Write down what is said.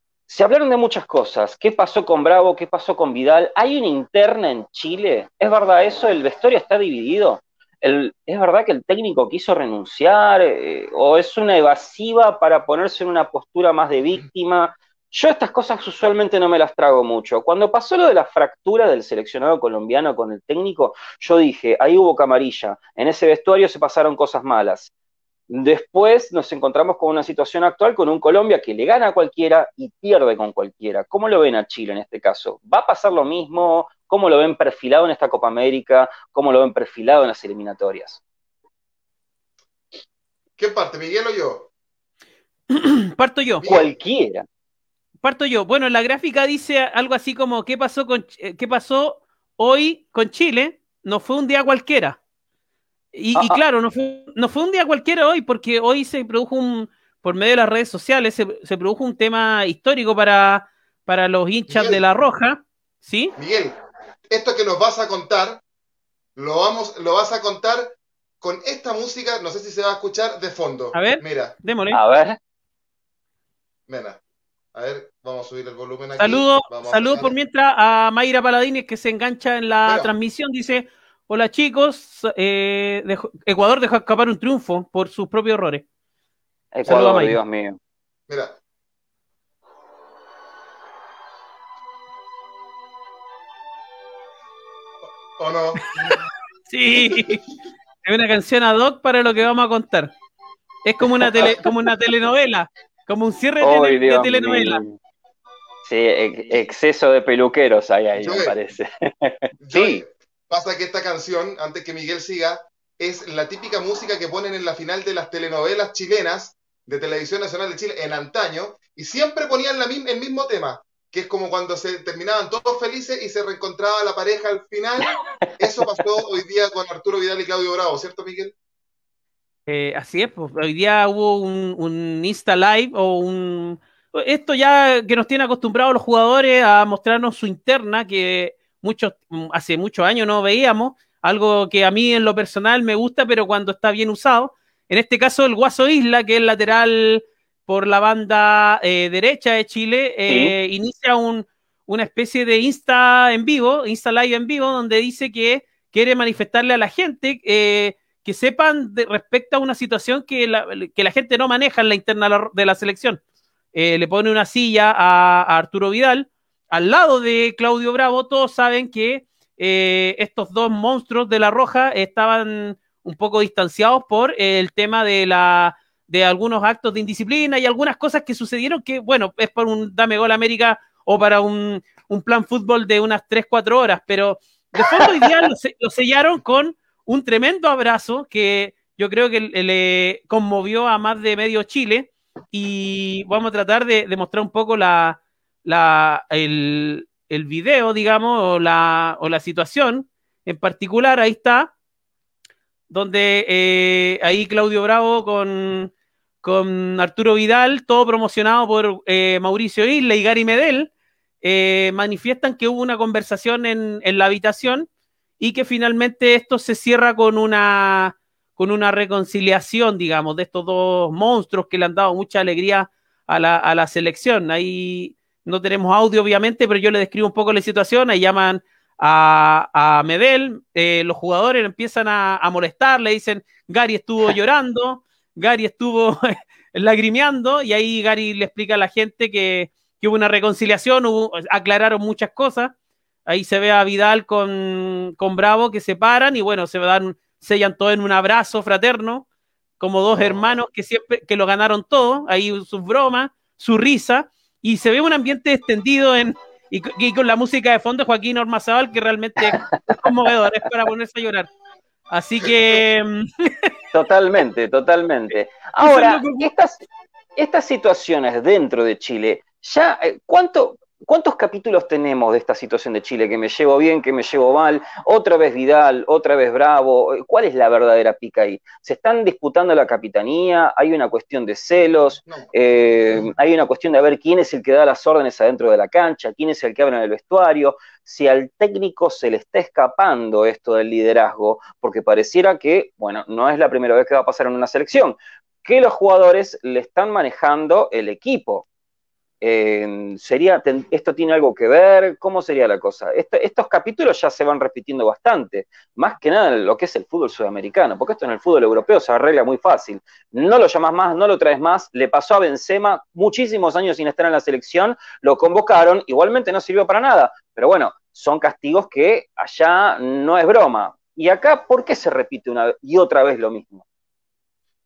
Se hablaron de muchas cosas. ¿Qué pasó con Bravo? ¿Qué pasó con Vidal? ¿Hay una interna en Chile? ¿Es verdad eso? ¿El vestuario está dividido? ¿Es verdad que el técnico quiso renunciar? Eh, ¿O es una evasiva para ponerse en una postura más de víctima? Yo estas cosas usualmente no me las trago mucho. Cuando pasó lo de la fractura del seleccionado colombiano con el técnico, yo dije, ahí hubo camarilla. En ese vestuario se pasaron cosas malas. Después nos encontramos con una situación actual con un Colombia que le gana a cualquiera y pierde con cualquiera. ¿Cómo lo ven a Chile en este caso? ¿Va a pasar lo mismo? ¿Cómo lo ven perfilado en esta Copa América? ¿Cómo lo ven perfilado en las eliminatorias? ¿Quién parte, Miguel o yo? Parto yo. Cualquiera. Parto yo. Bueno, la gráfica dice algo así como ¿qué pasó con eh, qué pasó hoy con Chile? No fue un día cualquiera. Y, ah, ah. claro, no fue, no fue un día cualquiera hoy, porque hoy se produjo un, por medio de las redes sociales, se, produjo un tema histórico para, para los hinchas de La Roja. ¿Sí? Miguel, esto que nos vas a contar, lo, vamos, lo vas a contar con esta música, no sé si se va a escuchar de fondo. A ver, mira. Démosle. A ver. Mira. A ver, vamos a subir el volumen aquí. Saludo, saludo por mientras a Mayra Paladines que se engancha en la transmisión. Dice: Hola chicos, eh, Ecuador dejó escapar un triunfo por sus propios errores. Ecuador, Dios mío. Mira. ¿O no? sí, es una canción ad hoc para lo que vamos a contar. Es como una, tele, como una telenovela, como un cierre de, telenovela. Sí, exceso de peluqueros hay ahí, me parece. sí. Pasa que esta canción, antes que Miguel siga, es la típica música que ponen en la final de las telenovelas chilenas de Televisión Nacional de Chile en antaño, y siempre ponían el mismo tema, que es como cuando se terminaban todos felices y se reencontraba la pareja al final. Eso pasó hoy día con Arturo Vidal y Claudio Bravo, ¿cierto, Miguel? Eh, así es, pues, hoy día hubo un, un Insta Live o un... Esto ya que nos tiene acostumbrados los jugadores a mostrarnos su interna, que muchos, hace muchos años no veíamos, algo que a mí en lo personal me gusta, pero cuando está bien usado. En este caso, el Guaso Isla, que es lateral por la banda eh, derecha de Chile, eh, inicia un, una especie de Insta en vivo, Insta Live en vivo, donde dice que quiere manifestarle a la gente eh, que sepan de, respecto a una situación que la, que la, gente no maneja en la interna de la selección. le pone una silla a, a, Arturo Vidal al lado de Claudio Bravo. Todos saben que estos dos monstruos de la Roja estaban un poco distanciados por el tema de la de algunos actos de indisciplina y algunas cosas que sucedieron que, bueno, es por un Dame Gol América o para un, plan fútbol de unas 3, 4 horas, pero de fondo hoy día lo, sellaron con un tremendo abrazo que yo creo que le conmovió a más de medio Chile y vamos a tratar de, de mostrar un poco la, la, el, el video, digamos, o la, o la situación en particular, ahí está, donde eh, ahí Claudio Bravo con, con, Arturo Vidal, todo promocionado por eh, Mauricio Isla y Gary Medel, eh, manifiestan que hubo una conversación en, en, la habitación y que finalmente esto se cierra con una, con una reconciliación, digamos, de estos dos monstruos que le han dado mucha alegría a la, a la selección. Ahí no tenemos audio, obviamente, pero yo le describo un poco la situación. Ahí llaman a, Medel, eh, los jugadores empiezan a, molestar, le dicen, Gary estuvo llorando, Gary estuvo lagrimeando, y ahí Gary le explica a la gente que, hubo una reconciliación, aclararon muchas cosas. Ahí se ve a Vidal con, Bravo que se paran y bueno, se dan, sellan todo en un abrazo fraterno, como dos hermanos que siempre que lo ganaron todo, ahí sus bromas, su risa, y se ve un ambiente extendido en, y, con la música de fondo Joaquín Ormazabal, que realmente es conmovedor, es para ponerse a llorar. Así que. Mm, totalmente, totalmente. Ahora, estas, estas situaciones dentro de Chile, ya, eh, ¿cuánto, ¿Cuántos capítulos tenemos de esta situación de Chile? Que me llevo bien, que me llevo mal, otra vez Vidal, otra vez Bravo. ¿Cuál es la verdadera pica ahí? ¿Se están disputando la capitanía? ¿Hay una cuestión de celos? Eh, ¿Hay una cuestión de ver quién es el que da las órdenes adentro de la cancha? ¿Quién es el que habla en el vestuario? Si al técnico se le está escapando esto del liderazgo, porque pareciera que, bueno, no es la primera vez que va a pasar en una selección, que los jugadores le están manejando el equipo sería, ¿Esto tiene algo que ver? ¿Cómo sería la cosa? estos capítulos ya se van repitiendo bastante, más que nada lo que es el fútbol sudamericano, porque esto en el fútbol europeo se arregla muy fácil. No lo llamas más, no lo traes más, le pasó a Benzema muchísimos años sin estar en la selección, lo convocaron, igualmente no sirvió para nada, pero bueno, son castigos que allá no es broma. Y acá, ¿por qué se repite una y otra vez lo mismo?